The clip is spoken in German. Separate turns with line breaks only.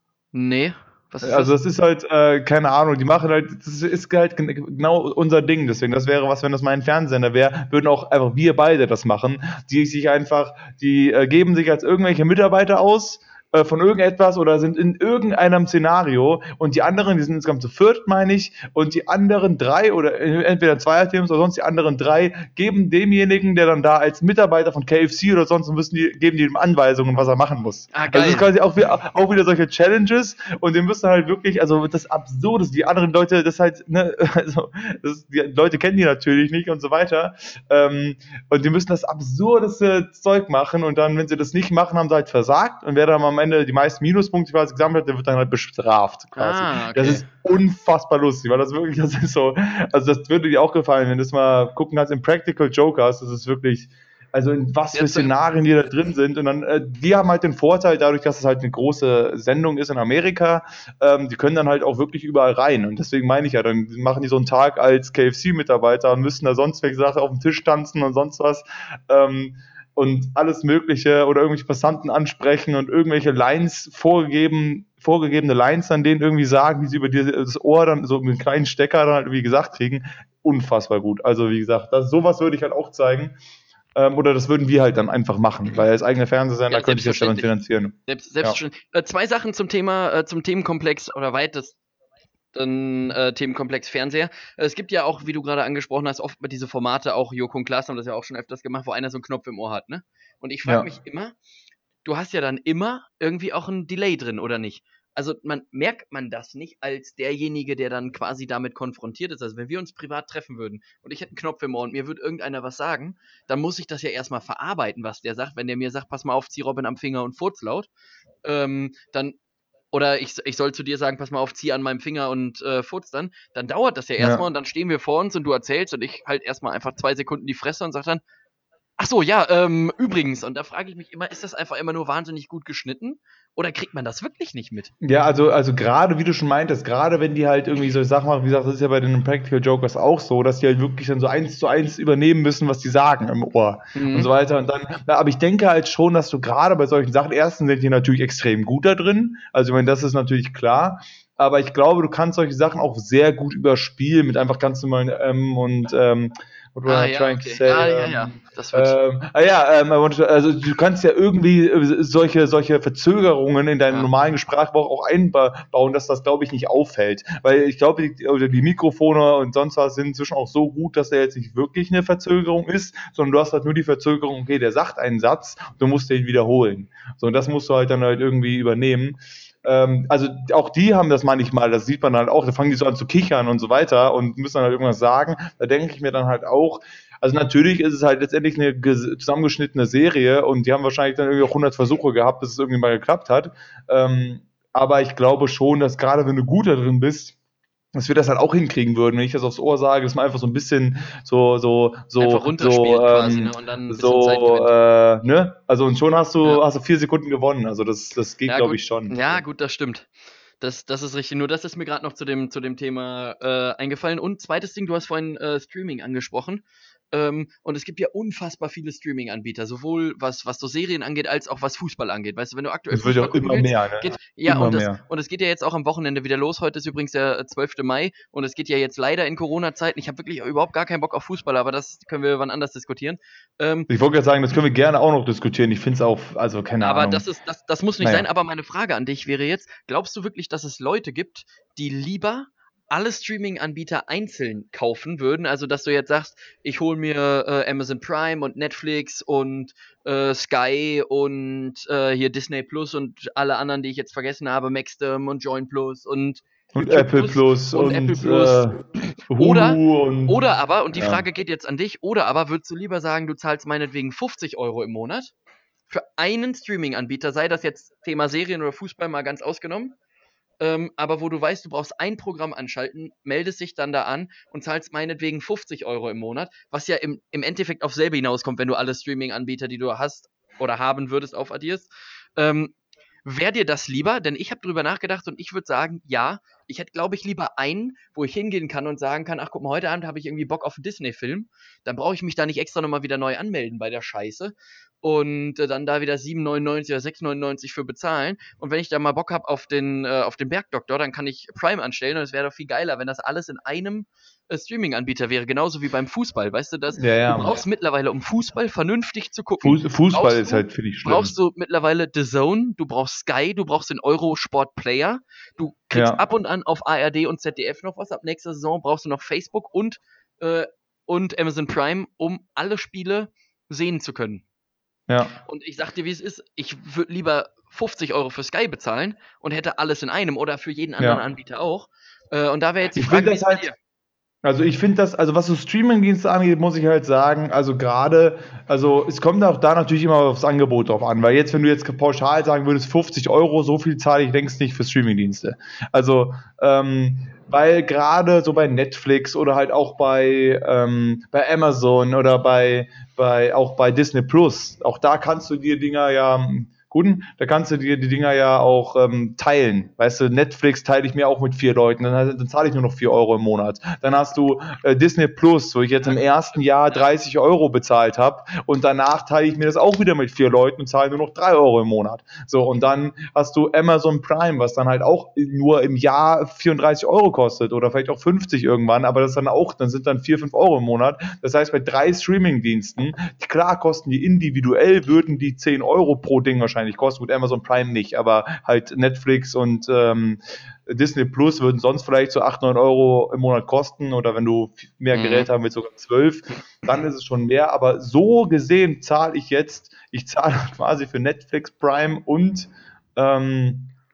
Nee.
Also das? das ist halt, äh, keine Ahnung, die machen halt, das ist halt genau unser Ding. Deswegen, das wäre was, wenn das mein Fernsehsender wäre, würden auch einfach wir beide das machen. Die sich einfach, die äh, geben sich als irgendwelche Mitarbeiter aus äh, von irgendetwas oder sind in irgendeinem Szenario und die anderen, die sind insgesamt zu viert, meine ich, und die anderen drei oder entweder Zweierteams oder sonst die anderen drei geben demjenigen, der dann da als Mitarbeiter von KFC oder sonst müssen die, geben die ihm Anweisungen, was er machen muss. Ah, geil. Also das ist quasi auch wieder, auch wieder solche Challenges und die müssen halt wirklich, also das Absurde, die anderen Leute, das halt, ne, also das, die Leute kennen die natürlich nicht und so weiter. Ähm, und die müssen das absurdeste Zeug machen und dann, wenn sie das nicht machen, haben sie halt versagt und wer dann am Ende die meisten Minuspunkte quasi gesammelt hat, der wird dann halt bestraft quasi. Ah, okay. Das ist unfassbar lustig, weil das wirklich, das ist so, also das würde dir auch gefallen, wenn du das mal gucken kannst im Practical Jokers, das ist wirklich, also in was für Szenarien die da drin sind. Und dann, äh, die haben halt den Vorteil, dadurch, dass es halt eine große Sendung ist in Amerika, ähm, die können dann halt auch wirklich überall rein. Und deswegen meine ich ja, dann machen die so einen Tag als KFC-Mitarbeiter und müssen da sonst welche Sachen auf dem Tisch tanzen und sonst was. Ähm, und alles Mögliche oder irgendwelche Passanten ansprechen und irgendwelche Lines vorgegeben, vorgegebene Lines an denen irgendwie sagen, wie sie über das Ohr dann so mit einem kleinen Stecker dann halt wie gesagt kriegen. Unfassbar gut. Also wie gesagt, das, sowas würde ich halt auch zeigen. Ähm, oder das würden wir halt dann einfach machen, weil als eigener Fernsehsender ja, könnte ich das dann finanzieren.
Selbst, selbstverständlich. Ja. Äh, zwei Sachen zum Thema, äh, zum Themenkomplex oder weitest dann äh, Themenkomplex Fernseher. Äh, es gibt ja auch, wie du gerade angesprochen hast, oft diese Formate, auch Joko und Klaas haben das ja auch schon öfters gemacht, wo einer so einen Knopf im Ohr hat, ne? Und ich frage ja. mich immer, du hast ja dann immer irgendwie auch ein Delay drin, oder nicht? Also man merkt man das nicht als derjenige, der dann quasi damit konfrontiert ist. Also wenn wir uns privat treffen würden und ich hätte einen Knopf im Ohr und mir würde irgendeiner was sagen, dann muss ich das ja erstmal verarbeiten, was der sagt. Wenn der mir sagt, pass mal auf, zieh Robin am Finger und furz laut, ähm, dann oder ich, ich soll zu dir sagen, pass mal auf, zieh an meinem Finger und äh, furz dann, dann dauert das ja erstmal ja. und dann stehen wir vor uns und du erzählst und ich halt erstmal einfach zwei Sekunden die Fresse und sag dann, ach so, ja, ähm, übrigens, und da frage ich mich immer, ist das einfach immer nur wahnsinnig gut geschnitten oder kriegt man das wirklich nicht mit?
Ja, also, also gerade, wie du schon meintest, gerade wenn die halt irgendwie so Sachen machen, wie gesagt, das ist ja bei den Practical Jokers auch so, dass die halt wirklich dann so eins zu eins übernehmen müssen, was die sagen im Ohr mhm. und so weiter. Und dann, aber ich denke halt schon, dass du gerade bei solchen Sachen, erstens sind die natürlich extrem gut da drin. Also, ich meine, das ist natürlich klar aber ich glaube, du kannst solche Sachen auch sehr gut überspielen mit einfach ganz normalen M und ähm,
What ah, ja, trying okay. to say? Ah, ja, ja.
Das wird ähm, ah, ja, ähm, also du kannst ja irgendwie äh, solche, solche Verzögerungen in deinen ja. normalen Sprachgebrauch auch einbauen, dass das, glaube ich, nicht auffällt. Weil ich glaube, die, die Mikrofone und sonst was sind inzwischen auch so gut, dass da jetzt nicht wirklich eine Verzögerung ist, sondern du hast halt nur die Verzögerung, okay, der sagt einen Satz, du musst den wiederholen. So, und das musst du halt dann halt irgendwie übernehmen. Ähm, also auch die haben das manchmal, das sieht man halt auch, da fangen die so an zu kichern und so weiter und müssen dann halt irgendwas sagen. Da denke ich mir dann halt auch, also natürlich ist es halt letztendlich eine zusammengeschnittene Serie und die haben wahrscheinlich dann irgendwie auch 100 Versuche gehabt, bis es irgendwie mal geklappt hat. Ähm, aber ich glaube schon, dass gerade wenn du gut da drin bist, dass wir das halt auch hinkriegen würden, wenn ich das aufs Ohr sage, dass man einfach so ein bisschen so so so einfach so, ähm, quasi, ne? und dann so äh, ne also und schon hast du ja. hast du vier Sekunden gewonnen also das das geht ja, glaube ich schon
ja gut das stimmt das, das ist richtig. Nur das ist mir gerade noch zu dem, zu dem Thema äh, eingefallen. Und zweites Ding, du hast vorhin äh, Streaming angesprochen. Ähm, und es gibt ja unfassbar viele Streaming-Anbieter, sowohl was, was so Serien angeht, als auch was Fußball angeht. Weißt du, wenn du aktuell.
Es wird ja immer willst, mehr, ne?
Geht, ja, immer und, das, mehr. und es geht ja jetzt auch am Wochenende wieder los. Heute ist übrigens der 12. Äh, Mai und es geht ja jetzt leider in Corona-Zeiten. Ich habe wirklich überhaupt gar keinen Bock auf Fußball, aber das können wir wann anders diskutieren.
Ähm, ich wollte gerade sagen, das können wir gerne auch noch diskutieren. Ich finde es auch, also keine
aber
Ahnung.
Aber das, ist, das, das muss nicht naja. sein. Aber meine Frage an dich wäre jetzt: Glaubst du wirklich, dass es Leute gibt, die lieber alle Streaming-Anbieter einzeln kaufen würden. Also, dass du jetzt sagst, ich hole mir äh, Amazon Prime und Netflix und äh, Sky und äh, hier Disney Plus und alle anderen, die ich jetzt vergessen habe, Maxdom und Join Plus und
und Apple Plus, Plus und, und, Apple Plus.
Äh, oder, und, oder aber, und die ja. Frage geht jetzt an dich, oder aber würdest du lieber sagen, du zahlst meinetwegen 50 Euro im Monat für einen Streaming-Anbieter, sei das jetzt Thema Serien oder Fußball mal ganz ausgenommen, ähm, aber wo du weißt, du brauchst ein Programm anschalten, meldest dich dann da an und zahlst meinetwegen 50 Euro im Monat, was ja im, im Endeffekt auf selbe hinauskommt, wenn du alle Streaming-Anbieter, die du hast oder haben würdest, aufaddierst. Ähm, Wäre dir das lieber? Denn ich habe drüber nachgedacht und ich würde sagen, ja, ich hätte, glaube ich, lieber einen, wo ich hingehen kann und sagen kann, ach guck mal, heute Abend habe ich irgendwie Bock auf einen Disney-Film. Dann brauche ich mich da nicht extra nochmal wieder neu anmelden bei der Scheiße und äh, dann da wieder 7,99 oder 6,99 für bezahlen. Und wenn ich da mal Bock habe auf den, äh, auf den Bergdoktor, dann kann ich Prime anstellen und es wäre doch viel geiler, wenn das alles in einem äh, Streaming-Anbieter wäre, genauso wie beim Fußball. Weißt du das?
Ja, ja,
du brauchst ja. mittlerweile, um Fußball vernünftig zu gucken.
Fuß, Fußball ist halt für dich
schlimm. Brauchst du mittlerweile The Zone, du brauchst Sky, du brauchst den Eurosport Player, du kriegst ab und an auf ARD und ZDF noch was. Ab nächster Saison brauchst du noch Facebook und, äh, und Amazon Prime, um alle Spiele sehen zu können.
Ja.
Und ich sag dir, wie es ist, ich würde lieber 50 Euro für Sky bezahlen und hätte alles in einem oder für jeden anderen ja. Anbieter auch. Äh, und da wäre jetzt die
ich Frage, das halt, Also ich finde das, also was so Streaming-Dienste angeht, muss ich halt sagen, also gerade, also es kommt auch da natürlich immer aufs Angebot drauf an, weil jetzt, wenn du jetzt pauschal sagen würdest, 50 Euro, so viel zahle ich längst nicht für Streaming-Dienste. Also, ähm, weil gerade so bei Netflix oder halt auch bei, ähm, bei Amazon oder bei, bei, auch bei Disney Plus, auch da kannst du dir Dinger ja Guten, da kannst du dir die Dinger ja auch ähm, teilen. Weißt du, Netflix teile ich mir auch mit vier Leuten, dann, dann zahle ich nur noch vier Euro im Monat. Dann hast du äh, Disney Plus, wo ich jetzt im ersten Jahr 30 Euro bezahlt habe und danach teile ich mir das auch wieder mit vier Leuten und zahle nur noch drei Euro im Monat. So, und dann hast du Amazon Prime, was dann halt auch nur im Jahr 34 Euro kostet oder vielleicht auch 50 irgendwann, aber das dann auch, dann sind dann vier, fünf Euro im Monat. Das heißt, bei drei Streaming-Diensten, klar kosten die individuell, würden die 10 Euro pro Ding wahrscheinlich wahrscheinlich kosten. Gut, Amazon Prime nicht, aber halt Netflix und ähm, Disney Plus würden sonst vielleicht so 8, 9 Euro im Monat kosten oder wenn du mehr mhm. Geräte haben willst, sogar 12, dann ist es schon mehr. Aber so gesehen zahle ich jetzt, ich zahle quasi für Netflix, Prime und ähm,